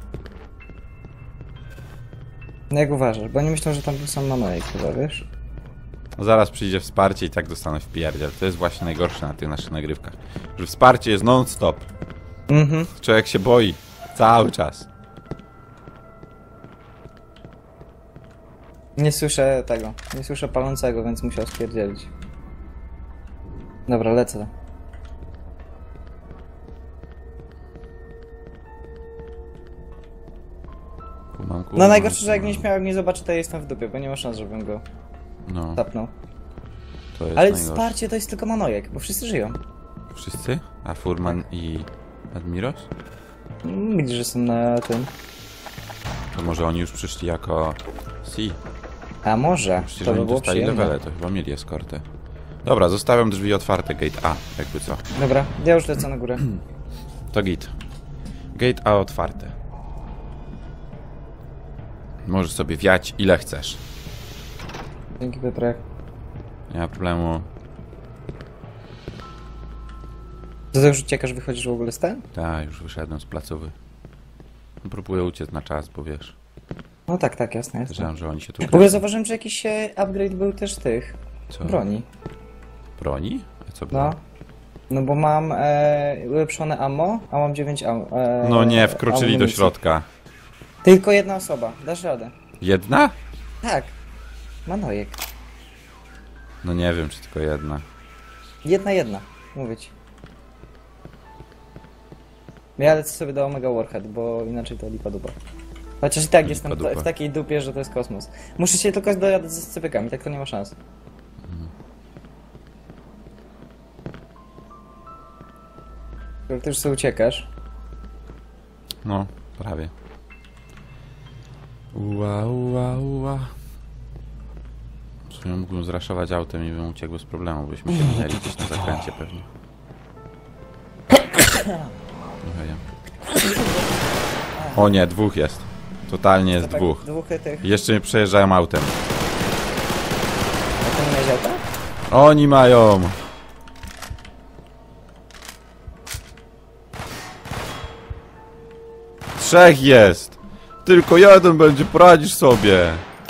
No jak uważasz? Bo oni myślą, że tam był sam Manojek chyba, wiesz? No Zaraz przyjdzie wsparcie i tak dostanę w pierdziel. To jest właśnie najgorsze na tych naszych nagrywkach. Że wsparcie jest non-stop. Mhm. Człowiek się boi. Cały czas. Nie słyszę tego. Nie słyszę palącego, więc musiał spierdzielić. Dobra, lecę. Kumam, kumam, No najgorsze, że jak kumam. nieśmiałek nie zobaczy, to ja jestem w dupie, bo nie ma szans, żebym go No, tapnął. to jest Ale najgorsze. wsparcie to jest tylko Manojek, bo wszyscy żyją. Wszyscy? A Furman i Admiros? Widzisz, że są na tym. To może oni już przyszli jako C. A może? Przecież to by oni było dostali przyjemne. levele, to chyba mieli eskortę. Dobra, zostawiam drzwi otwarte, gate A, jakby co. Dobra, ja już lecę na górę. To git. Gate A otwarte. Możesz sobie wiać ile chcesz. Dzięki Piotrek. Nie ma problemu. To ty już uciekasz, wychodzisz w ogóle z ten? Tak, już wyszedłem z placowy. No, Próbuję uciec na czas, bo wiesz, No tak, tak, jasne, jasne. wiedziałem, że oni się tu... W ogóle zauważyłem, że jakiś e, upgrade był też tych Co? broni. Broni? A co było? No. No bo mam e, ulepszone ammo, a mam 9 ammo. E, No nie, wkroczyli do środka. Tylko jedna osoba, dasz radę. Jedna? Tak. Manojek. No nie wiem, czy tylko jedna. Jedna, jedna. Mówię ci. Ja lecę sobie do Omega Warhead, bo inaczej to lipa dupa. Chociaż i tak Lipa jestem w, dupa. w takiej dupie, że to jest kosmos. Muszę się tylko dojadać ze scypykami, tak to nie ma szans. Jak ty już sobie uciekasz. No, prawie. Ua, ua, ua. Sumie mógłbym zraszować autem i bym uciekł bez problemu, byśmy się minęli gdzieś na zakręcie pewnie. O nie, dwóch jest. Totalnie jest Tak, dwóch. Dwóch tych. Jeszcze mnie przejeżdżają autem. A to nie? Oni mają! Trzech jest! Tylko jeden będzie, poradzisz sobie!